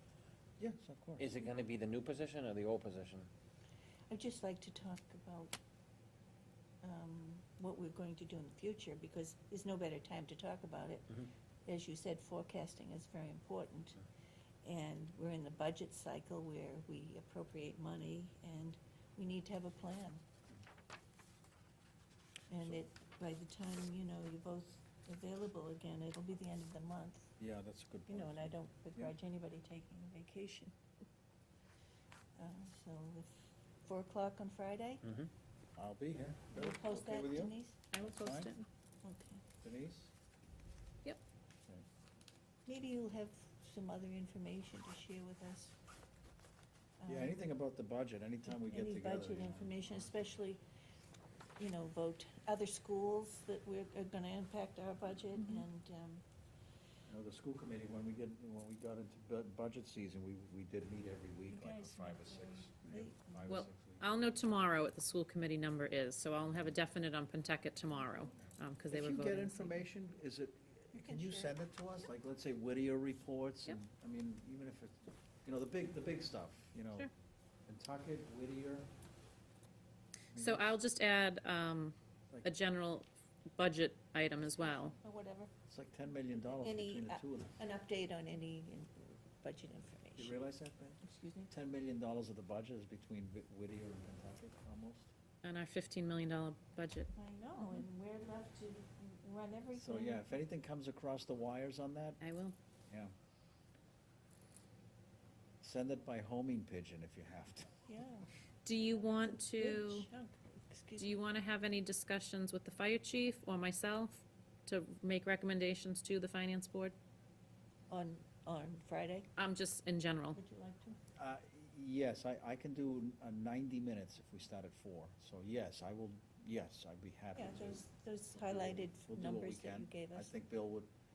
Yes, of course. Is it gonna be the new position or the old position? I'd just like to talk about um, what we're going to do in the future, because there's no better time to talk about it. Mhm. As you said, forecasting is very important, and we're in the budget cycle where we appropriate money, and we need to have a plan. And it, by the time, you know, you're both available again, it'll be the end of the month, Yeah, that's a good you point. know, and I don't begrudge anybody taking a vacation. Uh, So if, four o'clock on Friday? Mm-hmm. I'll be here. Will Bill, you post okay that, with you? Denise? I will That's post fine. it. Okay. Denise? Maybe you'll have some other information to share with us. Yeah, um, anything about the budget, anytime we get together. Any budget you know. information, especially, you know, vote other schools that we're, are gonna impact our budget Mhm. Mm-hmm. and, um, You know, the school committee, when we get, when we got into bu- budget season, we, we did meet every week, You like guys for five met or six. very yeah, late. Five or Well, six weeks. I'll know tomorrow what the school committee number is, so I'll have a definite on Penticott tomorrow, um, because they were If you get voting. this evening. information, is it, You can can you share. send it to us? Like, let's say Whittier reports Yep. and, I mean, even if it's, you know, the big, the big stuff, you know. Sure. Nantucket, Whittier. I So mean, I'll just add, um, a general budget item as well. or whatever, It's like ten million dollars Any, between the uh, two of them. an update on any in- budget You information. realize that, Ben? Excuse me? Ten million dollars of the budget is between Whi- Whittier and Nantucket, almost. on our fifteen million dollar budget. I Mm-hmm. know, and we're left to run everything. So, yeah, if anything comes across the wires on that, I will. Yeah. Send it by homing pigeon if you have to. Yeah. Do you want to, Big chunk. Excuse do you want to have any discussions with the fire chief or myself to make recommendations to the finance board? On, on Friday, I'm just in general. would you like to? Uh, Yes, I, I can do uh, 90 minutes if we start at four. So yes, I will, yes, I'd be happy Yeah, to. those, those We'll do- highlighted we'll do what we numbers that you can. gave us. I think Bill would,